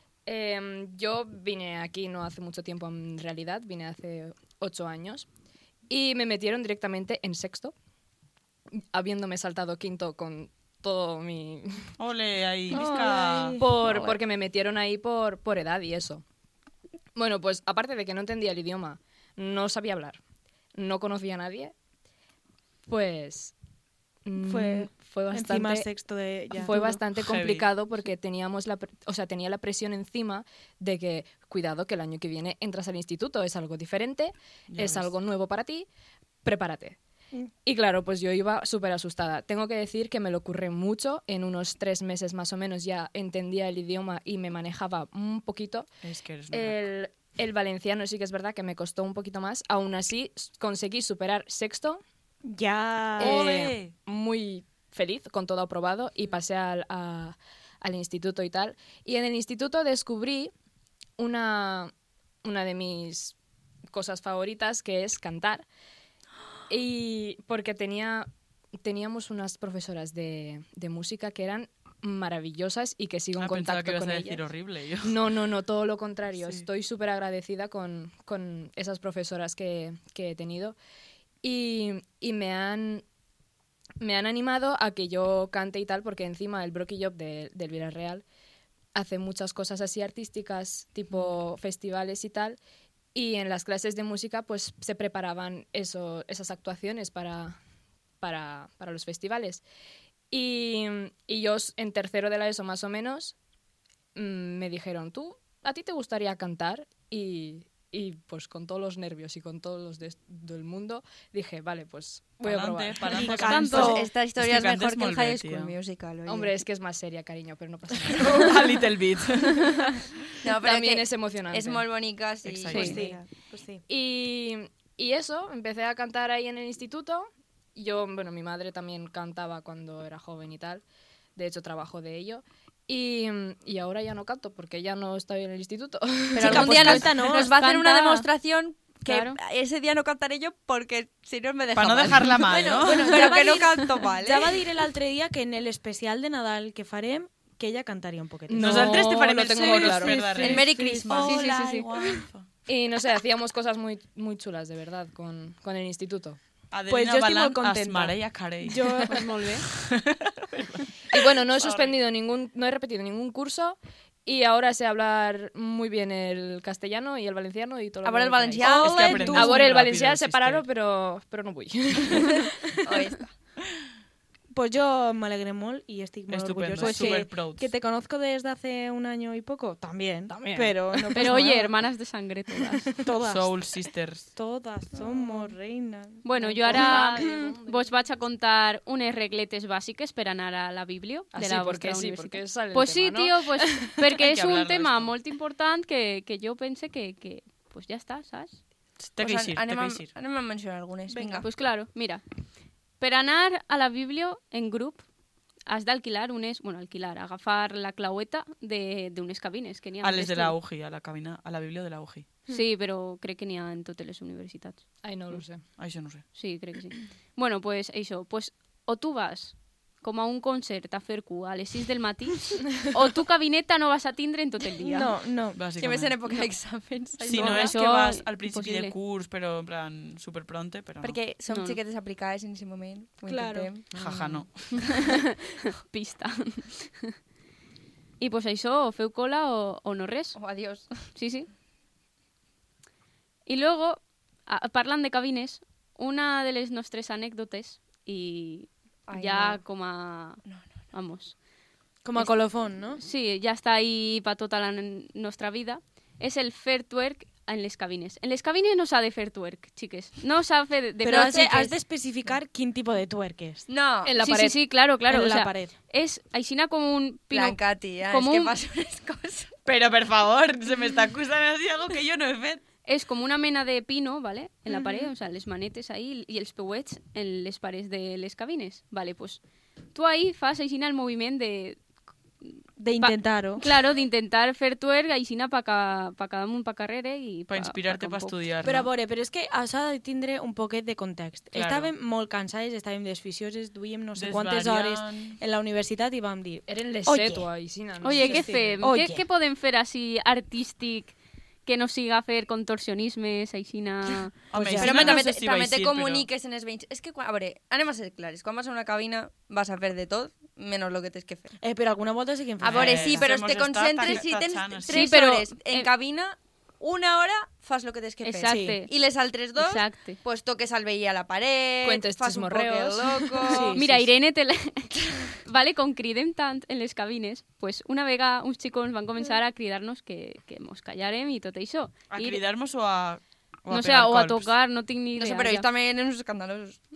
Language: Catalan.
Eh, yo vine aquí no hace mucho tiempo, en realidad, vine hace ocho años y me metieron directamente en sexto, habiéndome saltado quinto con todo mi Ole, ahí, visca. por, porque me metieron ahí por, por edad y eso. Bueno, pues aparte de que no entendía el idioma, no sabía hablar, no conocía a nadie, pues mm, Fue fue Encima bastante sexto de ya. fue Duro. bastante Heavy. complicado porque teníamos la pre- o sea, tenía la presión encima de que cuidado que el año que viene entras al instituto, es algo diferente, Ya es ves. algo nuevo para ti, prepárate. Y claro, pues yo iba súper asustada. Tengo que decir que me lo curré mucho, en unos tres meses más o menos ya entendía el idioma y me manejaba un poquito. És que Eh, eres una crack. El, el valenciano sí que es verdad que me costó un poquito más, aún así s- conseguí superar sexto Ya. eh, Ole. muy feliz, con todo aprobado, y pasé al, a- al instituto y tal. Y en el instituto descubrí una, una de mis cosas favoritas, que es cantar. Y porque tenía, teníamos unas profesoras de, de música que eran maravillosas y que sigo en Ah, pensava que contacto ibas con a ellas. decir horrible. Yo. No, no, no, todo lo contrario. Sí. Estoy súper agradecida con, con esas profesoras que, que he tenido y, y me, han, me han animado a que yo cante y tal, porque encima el Brocky Job de- del Villarreal hace muchas cosas así artísticas, tipo festivales y tal, y en las clases de música pues se preparaban eso, esas actuaciones para, para, para los festivales. Y, y yo s- en tercero de la ESO más o menos mm, me dijeron, tú, ¿a ti te gustaría cantar? Y, y, pues con todos los nervios y con todos los de- del mundo dije, vale, pues voy a Pa'lante, probar. pa'lante, Y pa'lante. canto. Pues esta historia Es es, que mejor cantes que el molt High bé, School tio. Musical. oye. Hombre, es que es más seria, cariño, pero no pasa nada. A little bit. no, pero También que es emocionante. es muy bonita, sí. Exacto. Pues Sí. sí. Pues sí. Y, y eso, empecé a cantar ahí en el instituto. Yo, bueno, mi madre también cantaba cuando era joven y tal. De hecho, trabajo de ello. Y, y ahora ya no canto porque ya no estoy en el instituto. Pero Chica, algún pues día nos, canta, ¿no? nos va a hacer una Canta. demostración que Claro. ese día no cantaré yo porque si no me deja Para no mal. dejarla mal, ¿no? Bueno, Ja ya va que no dir- canto mal, Ja eh. va dir l'altre dia que en el especial de Nadal que farem que ella cantaría un poquet. No, Nosaltres te farem lo el tengo sí, muy claro. sí, sí. El Merry Christmas. Sí, sí, sí, sí. Y no sé, hacíamos cosas muy, muy chulas, de verdad, con, con el instituto. Adelina Pues yo estoy Balán, molt contenta. Asmara i Acarey. Jo, pues molt bé. Y bueno, no he suspendido ningún, no he repetido ningún curso y ahora sé hablar muy bien el castellano y el valenciano y todo. lo Ahora que el queráis. valenciano. Es que Ole, aprendes tu. muy Ahora el rápido, valenciano se sister. pararon, pero, pero no voy. Ahí está. Pues yo me alegré molt y estoy muy Estupendo, orgullosa. Pues super que, proud. que te conozco desde hace un año y poco, también. También. Pero, no pasa Pero oye, nada. hermanas de sangre todas. todas, Soul Sisters. todas somos reinas. Bueno, jo ara vos vaig a contar unes regletes bàsiques per anar a la biblio Ah, de sí, la perquè vostra sí, universitat. perquè sale el pues sí, tema, ¿no? tio, pues, perquè Hay que és un hablar de tema esto. molt important que, que jo pense que, que pues ja està, saps? Té que Pues eixir, té anem, que a, eixir. anem a mencionar algunes. Vinga. Pues claro, mira, per anar a la biblio en grup has d'alquilar unes, bueno, alquilar, agafar la claueta de- d'unes cabines que n'hi ha. A en les de l'estudi. la UGI, a la cabina, a la bíblia de la UGI. Sí, però crec que n'hi ha en totes les universitats. Ay, no lo sé. Això no ho sé. Sí, crec que sí. Bueno, pues això, pues, o tu vas com a un concert a fer cua a les 6 del matí, o tu cabineta no vas a tindre en tot el dia. No, no. Que més Bàsicament. en època d'exàmens. Si no, no és això que vas al principi impossible. de curs, però en plan superpronte, però no. Perquè som No, no. xiquetes aplicades en ese moment. Ho Claro. Mm. intentem. Jaja, no. Pista. I pues això, o feu cola o, o no res. Oh, adiós. Sí, sí. I luego, a, parlant de cabines, una de les nostres anècdotes, i Ai, ja no. com a... Vamos. Com a colofón, no? Sí, ja està ahí per tota la n- nostra vida. És el fair twerk en les cabines. En les cabines no s'ha de fer twerk, xiques. No s'ha de fer de Però has de, xiques. has de especificar quin tipus de twerk és. No, En la sí, pared. Sí, sí, claro, claro. En o la sea, pared. És aixina com un... pino- Blanca, tía, com es que un- pasan unas cosas. Pero, por favor, se me está acusando así algo que yo no he fet. Pues És com una mena de pino, ¿vale? En Mhm. la paret, o sea, les manetes ahí i els peuets en les parets de les cabines. Vale, pues tu ahí fas aixina el moviment de... De intentar-ho. Claro, d'intentar fer twerk aixina pa, ca, pa cada amunt, pa carrere i... Para inspirarte, para estudiar. Però a ¿no? veure, però és que això ha de tindre un poquet de context. Claro. Claro. Estàvem molt cansades, estàvem desficioses, duíem no sé quantes hores Desvariant. en la universitat i vam dir... "Eh, Eren les Oye. set o així, no? Oye, Sí, què sí. fem? Oye. Què, què podem fer així artístic que no siga fer contorsionismes, aixina... Home, Pues i ja. si Però no, home, no també, sé te- si també vaig te dir, però- comuniques en els veïns. És que, quan, a veure, anem a ser clars. Quan vas a una cabina vas a fer de tot menys lo que tens que fer. Eh, però alguna volta sí que en A Eh, veure, sí, però hemos te estado concentres tac- si tens tachant, sí. tres Sí, però, hores en eh, cabina, una hora fas el que tens que fer. Exacte. I les altres dos, Exacte. pues toques al veí a la paret, Cuentes fas un poc el chismorreos. loco... Sí. Mira, Irene te la... vale, com cridem tant en les cabines, pues una vega uns xicons van començar a cridar-nos que, que mos callarem i tot això. A I- cridarmos o a... o no sé, pegar o a colps. tocar, no tinc ni idea. No sé, però ja. ells també eren uns escandalosos.